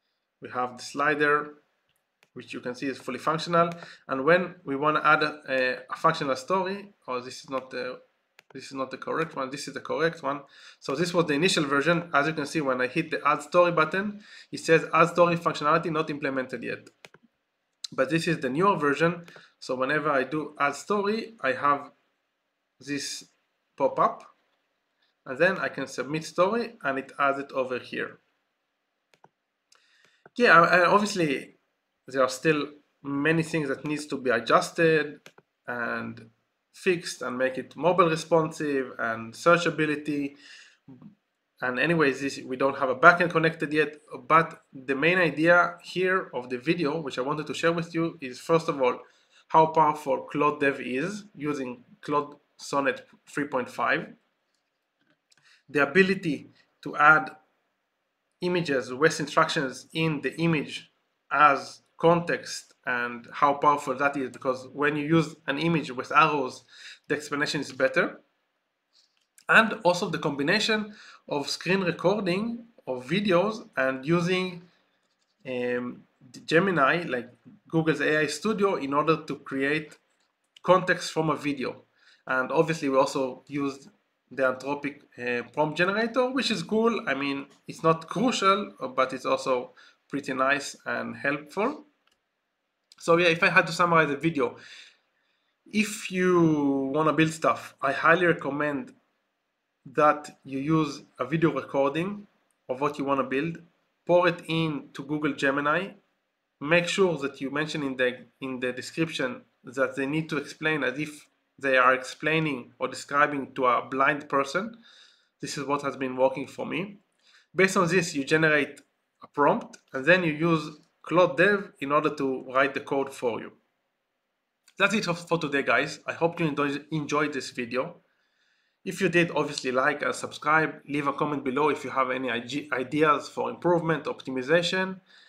We have the slider, which you can see is fully functional. And when we want to add a, a functional story, or oh, this is not the this is not the correct one, this is the correct one. So this was the initial version. As you can see, when I hit the add story button, it says add story functionality not implemented yet. But this is the newer version. So whenever I do add story, I have this pop up and then I can submit story and it adds it over here. Yeah, obviously there are still many things that needs to be adjusted and fixed and make it mobile responsive and searchability. And anyways, this, we don't have a backend connected yet, but the main idea here of the video, which I wanted to share with you is first of all, how powerful Claude Dev is using Claude Sonnet 3.5. The ability to add images, WES instructions in the image as context and how powerful that is because when you use an image with arrows, the explanation is better. And also the combination of screen recording of videos and using um, Gemini, like Google's AI Studio, in order to create context from a video. And obviously, we also used the Anthropic uh, prompt generator, which is cool. I mean, it's not crucial, but it's also pretty nice and helpful. So yeah, if I had to summarize the video, if you want to build stuff, I highly recommend that you use a video recording of what you want to build, pour it in to Google Gemini, make sure that you mention in the in the description that they need to explain as if they are explaining or describing to a blind person. This is what has been working for me. Based on this, you generate a prompt and then you use Claude Dev in order to write the code for you. That's it for today, guys. I hope you enjoyed this video. If you did, obviously like and subscribe. Leave a comment below if you have any ideas for improvement, optimization.